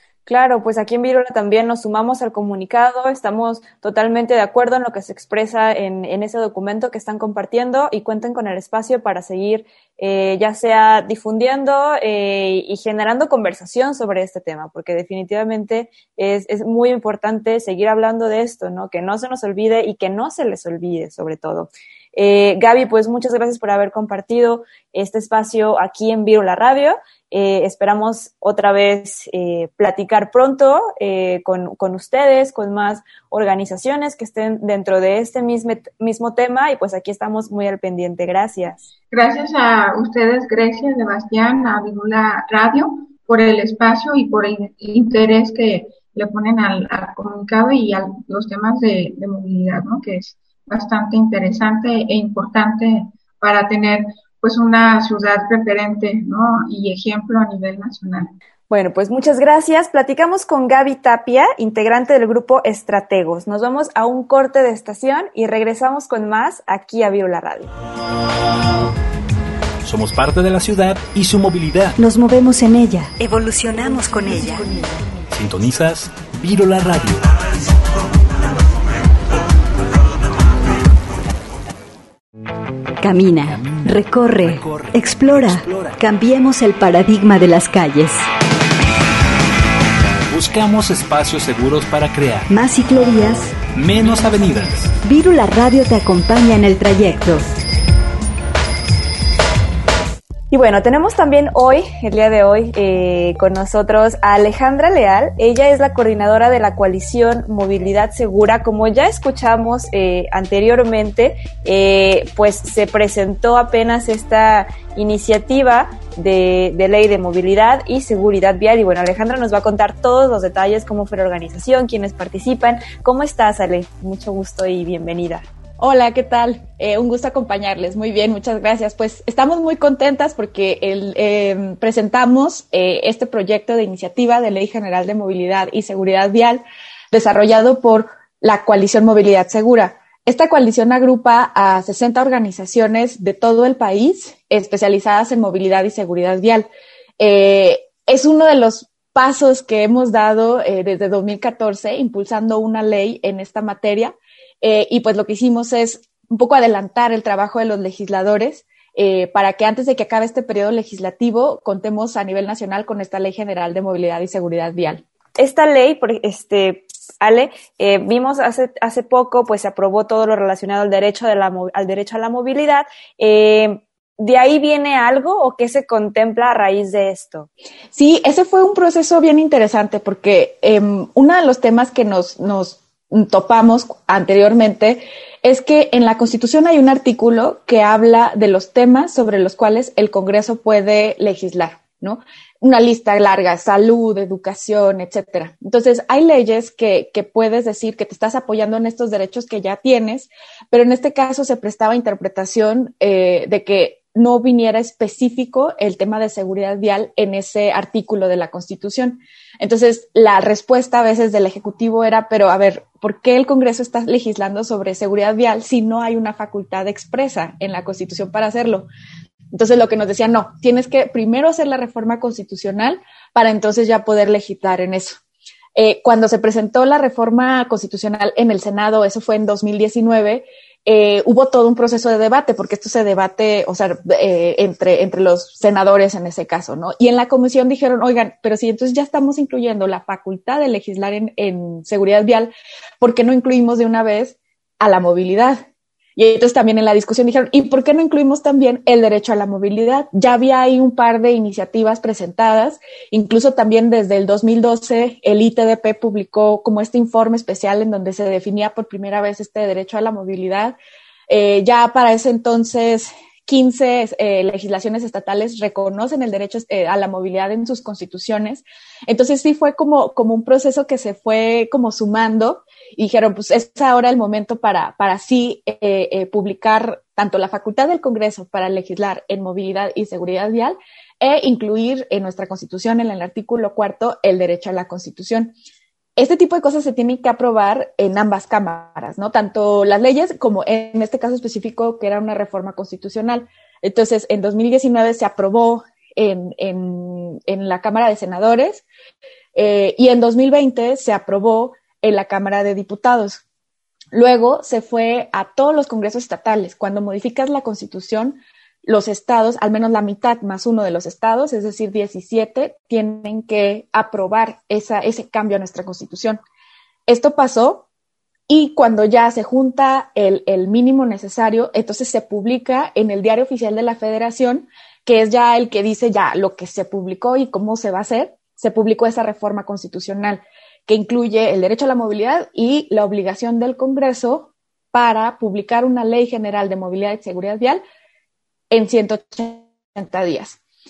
Claro, pues aquí en Virula también nos sumamos al comunicado, estamos totalmente de acuerdo en lo que se expresa en, en ese documento que están compartiendo y cuenten con el espacio para seguir eh, ya sea difundiendo eh, y generando conversación sobre este tema, porque definitivamente es, muy importante seguir hablando de esto, ¿no? Que no se nos olvide y que no se les olvide, sobre todo. Eh, Gaby, pues muchas gracias por haber compartido este espacio aquí en Virula Radio. Eh, esperamos otra vez eh, platicar pronto eh, con, con, ustedes, con más organizaciones que estén dentro de este mismo, mismo tema y pues aquí estamos muy al pendiente. Gracias. Gracias a ustedes, Grecia, Sebastián, a Virula Radio por el espacio y por el interés que le ponen al, comunicado y a los temas de, de movilidad, ¿no? que es bastante interesante e importante para tener pues una ciudad referente ¿no? y ejemplo a nivel nacional. Bueno, pues muchas gracias. Platicamos con Gaby Tapia, integrante del grupo Estrategos. Nos vamos a un corte de estación y regresamos con más aquí a Virula Radio. Somos parte de la ciudad y su movilidad. Nos movemos en ella. Evolucionamos con ella. Sintonizas Virula Radio. Camina, recorre, explora. Cambiemos el paradigma de las calles. Buscamos espacios seguros para crear más ciclovías, menos avenidas. Virula Radio te acompaña en el trayecto. Y bueno, tenemos también hoy, el día de hoy, eh, con nosotros a Alejandra Leal. Ella es la coordinadora de la coalición Movilidad Segura. Como ya escuchamos eh, anteriormente, eh, pues se presentó apenas esta iniciativa de, de, ley de movilidad y seguridad vial. Y bueno, Alejandra nos va a contar todos los detalles, cómo fue la organización, quiénes participan. ¿Cómo estás, Ale? Mucho gusto y bienvenida. Hola, ¿qué tal? Eh, un gusto acompañarles. Muy bien, muchas gracias. Pues estamos muy contentas porque eh, presentamos eh, este proyecto de iniciativa de Ley General de Movilidad y Seguridad Vial desarrollado por la Coalición Movilidad Segura. Esta coalición agrupa a 60 organizaciones de todo el país especializadas en movilidad y seguridad vial. Eh, es uno de los pasos que hemos dado desde 2014 impulsando una ley en esta materia eh, y pues lo que hicimos es un poco adelantar el trabajo de los legisladores eh, para que antes de que acabe este periodo legislativo contemos a nivel nacional con esta Ley General de Movilidad y Seguridad Vial. Esta ley, este, Ale, eh, vimos hace, hace poco, pues se aprobó todo lo relacionado al derecho, de la, al derecho a la movilidad. Eh, ¿De ahí viene algo o qué se contempla a raíz de esto? Sí, ese fue un proceso bien interesante porque em, uno de los temas que nos, nos topamos anteriormente es que en la Constitución hay un artículo que habla de los temas sobre los cuales el Congreso puede legislar, ¿no? Una lista larga, salud, educación, etcétera. Entonces, hay leyes que, que puedes decir que te estás apoyando en estos derechos que ya tienes, pero en este caso se prestaba interpretación eh, de que no viniera específico el tema de seguridad vial en ese artículo de la Constitución. Entonces, la respuesta a veces del Ejecutivo era, pero a ver, ¿por qué el Congreso está legislando sobre seguridad vial si no hay una facultad expresa en la Constitución para hacerlo? Entonces, lo que nos decían, no, tienes que primero hacer la reforma constitucional para entonces ya poder legislar en eso. Eh, cuando se presentó la reforma constitucional en el Senado, eso fue en 2019, eh, hubo todo un proceso de debate, porque esto se debate, o sea, eh, entre, entre los senadores en ese caso, ¿no? Y en la comisión dijeron, oigan, pero si entonces ya estamos incluyendo la facultad de legislar en, en seguridad vial, ¿por qué no incluimos de una vez a la movilidad? Y entonces también en la discusión dijeron, ¿y por qué no incluimos también el derecho a la movilidad? Ya había ahí un par de iniciativas presentadas, incluso también desde el 2012 el ITDP publicó como este informe especial en donde se definía por primera vez este derecho a la movilidad. Eh, ya para ese entonces 15 eh, legislaciones estatales reconocen el derecho eh, a la movilidad en sus constituciones. Entonces sí fue como, como un proceso que se fue como sumando y dijeron, pues es ahora el momento para, para sí eh, eh, publicar tanto la facultad del Congreso para legislar en movilidad y seguridad vial e incluir en nuestra Constitución, en el artículo cuarto, el derecho a la Constitución. Este tipo de cosas se tienen que aprobar en ambas cámaras, ¿no? Tanto las leyes como en este caso específico, que era una reforma constitucional. Entonces, en 2019 se aprobó en, en, en la Cámara de Senadores eh, y en 2020 se aprobó en la Cámara de Diputados. Luego se fue a todos los congresos estatales. Cuando modificas la constitución, los estados, al menos la mitad más uno de los estados, es decir, 17, tienen que aprobar esa, ese cambio a nuestra constitución. Esto pasó y cuando ya se junta el, el, mínimo necesario, entonces se publica en el diario oficial de la federación, que es ya el que dice ya lo que se publicó y cómo se va a hacer, se publicó esa reforma constitucional que incluye el derecho a la movilidad y la obligación del Congreso para publicar una ley general de movilidad y seguridad vial en 180 días.